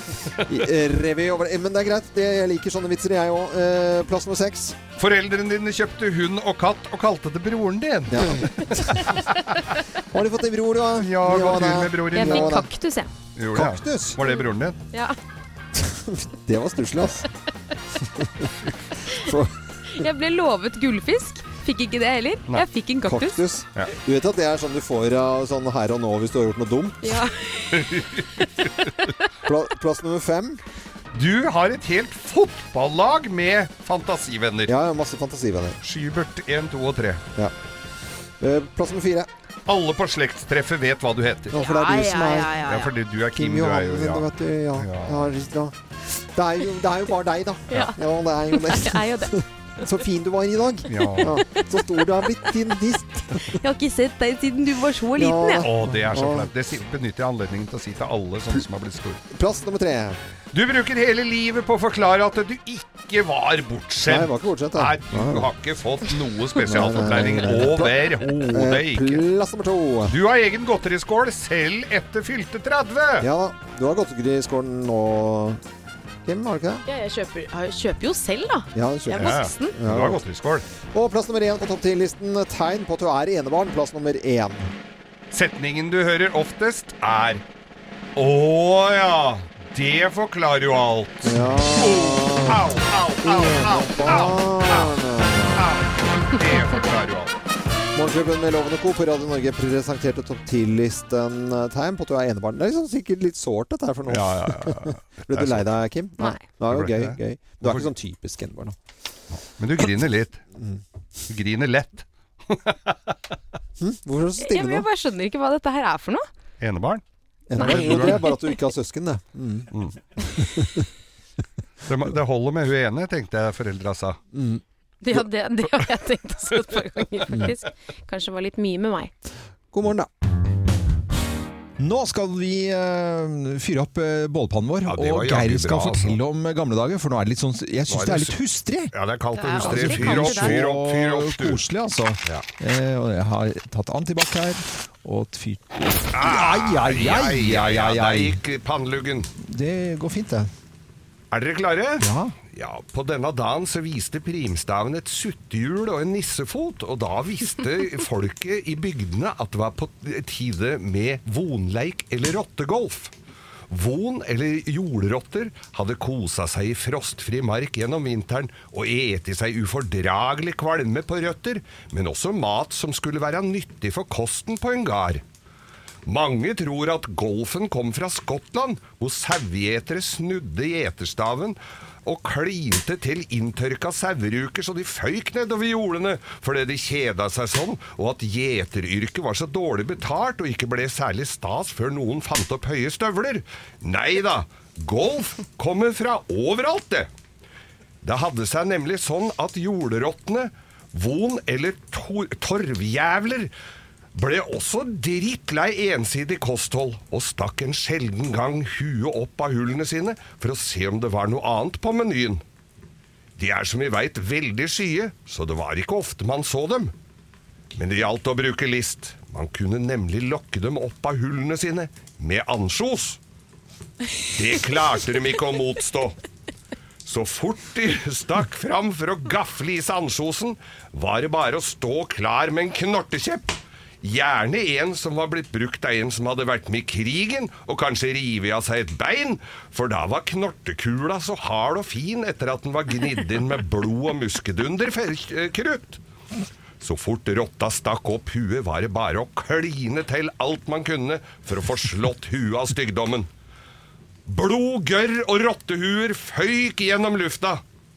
I- eh, Revy over eh, Men det er greit. Det, jeg liker sånne vitser, jeg òg. Eh, plass nummer seks. Foreldrene dine kjøpte hund og katt og kalte det broren din. Ja. Har du fått en bror, du, da? Ja, gå tur da. med bror Jeg din. Ja, fikk da. kaktus, jeg. Gjorde jeg. Kaktus. Var det broren din? Ja. Det var stusslig, ass. Jeg ble lovet gullfisk. Fikk ikke det heller. Jeg fikk en kaktus. Kaktus. Ja. Du vet at det er sånn du får av sånn her og nå hvis du har gjort noe dumt? Ja. Pla plass nummer fem. Du har et helt fotballag med fantasivenner. Ja, jeg har masse fantasivenner. Skybert 1, 2 og 3. Ja. Eh, Plass nummer fire. Alle på slektstreffet vet hva du heter. Nå, for det er du som er Ja, fordi du er Kim, Kim du er Johansen, jo ja. vet du. Ja. Ja. Ja. ja. Det, er jo, det er jo bare deg, da. Ja. det er jo Jeg er jo det. det. Så fin du var i dag. ja. Ja. Så stor du har blitt, din dist. Jeg har ikke sett deg siden du var så liten, Ja. jeg. Å, det er så Å. flaut. Det si- benytter jeg anledningen til å si til alle sånne som har blitt store. Plass nummer tre. Du bruker hele livet på å forklare at du ikke var Nei, jeg bortskjemt. var ikke bortsett. Nei, jeg. du har ikke fått noe Nei, spesialforklaring. nei, nei, nei. Overhodet Eh, ikke. Plass nummer to. Du har egen godteriskål selv etter fylte 30. Ja da. Du har godteriskålen nå, Kim, har du ikke det? Ja, jeg kjøper, jeg kjøper jo selv, da. Ja, det Jeg kjøper er voksen. Du har godteriskål. Og plass nummer én på topp 10-listen. Tegn på at du er enebarn. Plass nummer én. Setningen du hører oftest, er Å ja, det forklarer jo alt. Ja Au, au, au, au, au, au. Enebarn. Det forklarer jo alt. Morgenklubben med Loven og Co. på Radio Norge presenterte topp 10-listen eh, tegn på at du er enebarn. Det er liksom sikkert litt sårt dette her for noen. Ja, ja, ja, ja. Ble du lei deg, Kim? Nei. Det var jo Jeg gøy. ble ikke gøy. Du er ikke sånn typisk enebarn. da. Men du griner litt. Du griner lett. Hvorfor er du så Ja, stille men jeg nå? bare skjønner ikke hva dette her er for noe. Enebarn. Enebarn, Nei. det er bare at du ikke har søsken, det. Mm. Det, må- det holder med hun ene, tenkte jeg foreldra sa. Det, det, det har jeg tenkt også et par ganger, faktisk. Kanskje det var litt mye med meg. God morgen, da. Nå skal vi eh, fyre opp eh, bålpannen vår, Ja, det var og jaggu Geir skal bra, altså. fortelle om eh, gamle dager. For nå er det litt sånn Jeg Nå syns det er det er litt hustrig. Ja, det er kaldt Det er og hustrig. ordentlig Fyr opp, kaldt i fyr opp, fyr opp, Og du. koselig, altså. Ja. Eh, og jeg har tatt antibac her. Og et fyrt Ai, ai, ai, ai, ai, Der ai. gikk panneluggen. Det går fint, det. Er dere klare? Ja. Ja, På denne dagen så viste primstaven et suttehjul og en nissefot, og da visste folket i bygdene at det var på tide med vonleik eller rottegolf. Von eller jordrotter hadde kosa seg i frostfri mark gjennom vinteren og eti seg ufordragelig kvalme på røtter, men også mat som skulle være nyttig for kosten på en gard. Mange tror at golfen kom fra Skottland, hvor sauegjetere snudde gjeterstaven og klinte til inntørka saueruker så de føyk nedover jordene fordi de kjeda seg sånn, og at gjeteryrket var så dårlig betalt og ikke ble særlig stas før noen fant opp høye støvler. Nei da, golf kommer fra overalt, det. Det hadde seg nemlig sånn at jordrottene, von eller tor torvjævler, ble også drittlei ensidig kosthold og stakk en sjelden gang huet opp av hullene sine for å se om det var noe annet på menyen. De er som vi veit veldig skye, så det var ikke ofte man så dem. Men det gjaldt å bruke list. Man kunne nemlig lokke dem opp av hullene sine med ansjos. Det klarte de ikke å motstå. Så fort de stakk fram for å gafle i seg ansjosen, var det bare å stå klar med en knortekjepp. Gjerne en som var blitt brukt av en som hadde vært med i krigen og kanskje revet av seg et bein, for da var knortekula så hard og fin etter at den var gnidd inn med blod og muskedunderkrutt. Så fort rotta stakk opp huet, var det bare å kline til alt man kunne for å få slått huet av styggdommen. Blod, gørr og rottehuer føyk gjennom lufta.